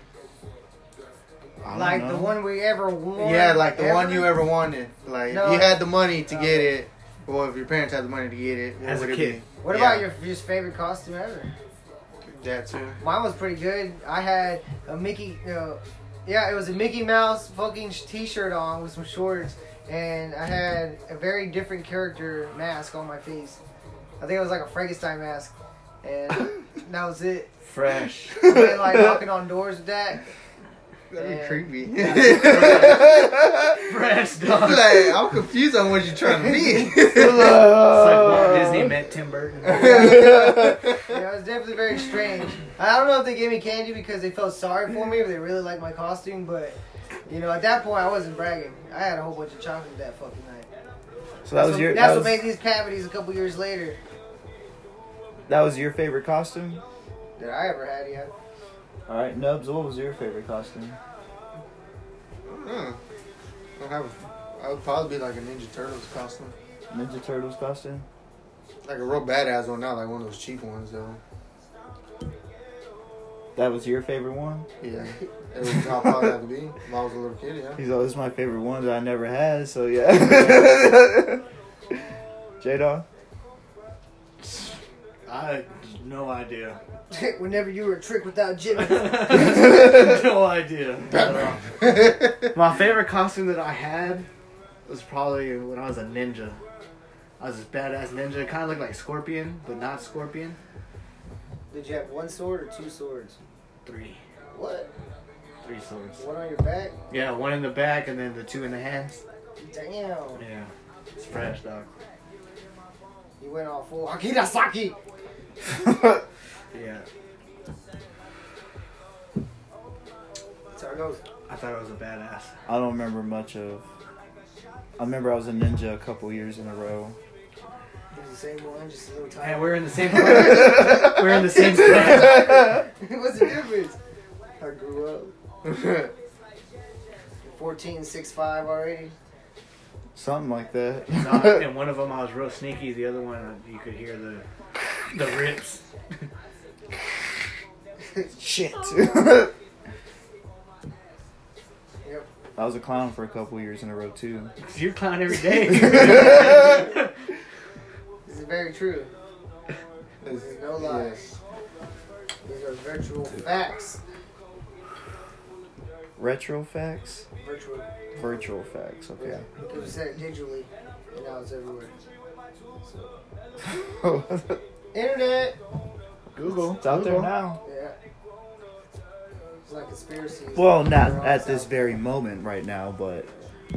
I don't Like the know. one we ever won. yeah, like the one you ever wanted. Like No. if you had the money to No. get it, or if your parents had the money to get it, what As a would it kid. What Yeah. about your just favorite costume ever? be? That too. Mine was pretty good. I had a Mickey, uh, yeah, it was a Mickey Mouse fucking sh- t-shirt on with some shorts, and I had a very different character mask on my face. I think it was like a Frankenstein mask, and that was it. Fresh. I went, like knocking on doors with that. That'd be Yeah. creepy. Fresh dog. It's like I'm confused on what you're trying to be. like Walt Hello. Disney met Tim Burton. Yeah, it was definitely very strange. I don't know if they gave me candy because they felt sorry for me or they really liked my costume, but you know, at that point I wasn't bragging. I had a whole bunch of chocolate that fucking night. so that That's was what- your That's that what was, made these cavities a couple years later that was your favorite costume? that I ever had yet. Alright, Nubs, what was your favorite costume? Hmm. I have. I would probably be like a Ninja Turtles costume, Ninja Turtles costume? like a real badass one, not like one of those cheap ones though. That was your favorite one? Yeah, it was how probably have to be. If I was a little kid, yeah. He's always my favorite one that I never had, so yeah. J Dog? I no idea. Whenever you were a trick without Jimmy. no idea. My favorite costume that I had was probably when I was a ninja. I was this badass ninja. Kind of looked like Scorpion, but not Scorpion. Did you have one sword or two swords? Three, What? three swords. One on your back? Yeah, one in the back and then the two in the hands. Damn. Yeah, it's fresh dog. You went all full Akira Saki. Yeah. That's how it goes. I thought it was a badass. I don't remember much of. I remember I was a ninja a couple years in a row. He's the same one, just a little tiny. And we're in the same class. we're in the same class. What's the difference? I grew up. 14, 6, 5 already. Something like that. No, and one of them I was real sneaky. The other one you could hear the the rips. Shit. Yep. I was a clown for a couple years in a row too. You clown every day. This is very true. This is no lies. These are virtual facts. Retro facts? Virtual. Virtual facts, Yeah. okay. It was said digitally, and now it's everywhere. Internet! Google. It's out there now. Yeah. It's like conspiracies. Well, not They're at all this out. very moment right now, but